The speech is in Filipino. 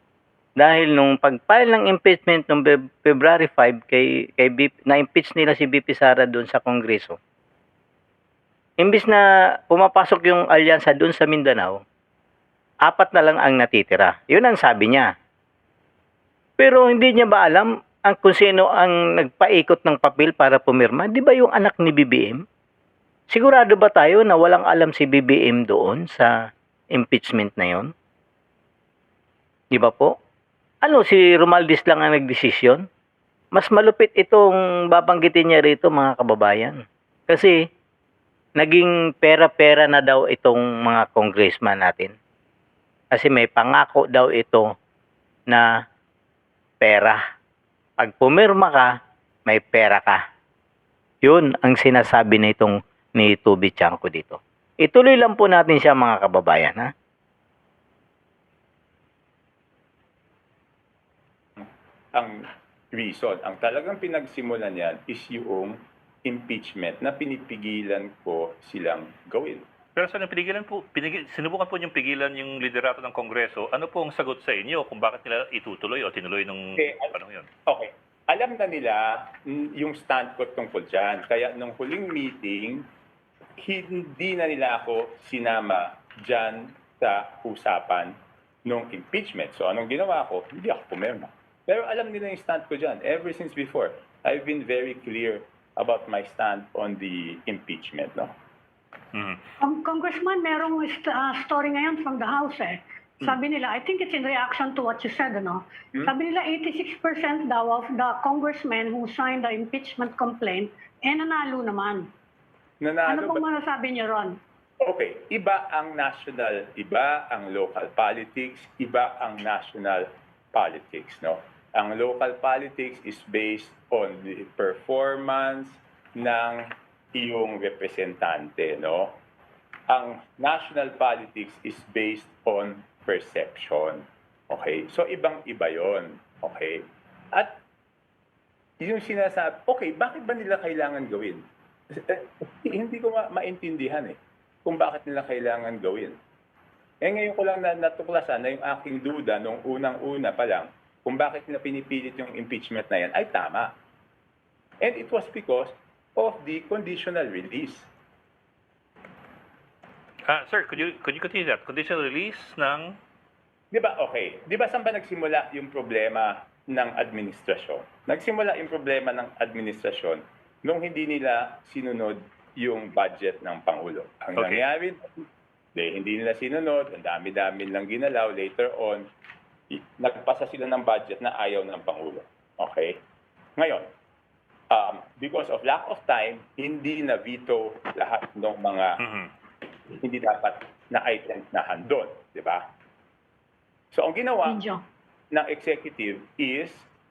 dahil nung pag-file ng impeachment Feb- February 5 kay, kay BP, na-impeach nila si BP Sara doon sa Kongreso. Imbis na pumapasok yung alyansa doon sa Mindanao, apat na lang ang natitira. Yun ang sabi niya. Pero hindi niya ba alam ang kung sino ang nagpaikot ng papel para pumirma? Di ba yung anak ni BBM? Sigurado ba tayo na walang alam si BBM doon sa impeachment na yon? Di ba po? Ano, si Romaldis lang ang nagdesisyon? Mas malupit itong babanggitin niya rito mga kababayan. Kasi naging pera-pera na daw itong mga congressman natin. Kasi may pangako daw ito na pera. Pag pumirma ka, may pera ka. Yun ang sinasabi na itong ni Tubi Chanko dito. Ituloy lang po natin siya mga kababayan. Ha? ang reason. Ang talagang pinagsimulan niyan is yung impeachment na pinipigilan ko silang gawin. Pero sa pinigilan po, pinigil, sinubukan po niyong pigilan yung liderato ng Kongreso. Ano po ang sagot sa inyo kung bakit nila itutuloy o tinuloy nung Okay, al- panahon yun? Okay. Alam na nila yung stand ko tungkol dyan. Kaya nung huling meeting, hindi na nila ako sinama dyan sa usapan nung impeachment. So anong ginawa ko? Hindi ako pumirma. Pero alam nila yung stand ko dyan. Ever since before, I've been very clear about my stand on the impeachment. No? Mhm. Ang congressman, merong st- ah, story ngayon from the House eh. Sabi nila, I think it's in reaction to what you said, ano? Hmm? Sabi nila, 86% daw of the congressmen who signed the impeachment complaint, eh nanalo naman. Ano Nanalo pong ba? masasabi niyo ron? Okay, iba ang national, iba ang local politics, iba ang national politics, no? Ang local politics is based on the performance ng iyong representante, no? Ang national politics is based on perception. Okay? So ibang-iba 'yon. Okay? At yung sinasabi, okay, bakit ba nila kailangan gawin? Eh, hindi ko ma- maintindihan eh kung bakit nila kailangan gawin. Eh ngayon ko lang na natuklasan na yung aking duda nung unang-una pa lang kung bakit nila pinipilit yung impeachment na yan ay tama. And it was because of the conditional release. Ah, sir, could you could you continue that? Conditional release ng Di ba, okay, di ba saan ba nagsimula yung problema ng administrasyon? Nagsimula yung problema ng administrasyon nung hindi nila sinunod yung budget ng Pangulo. Ang Okay. nangyari, di, hindi nila sinunod, ang dami-dami lang ginalaw. Later on, nagpasa sila ng budget na ayaw ng Pangulo. Okay? Ngayon, um, because of lack of time, hindi na veto lahat ng mga Mhm. hindi dapat na items na handon. Di ba? So, ang ginawa Medyo. ng executive is,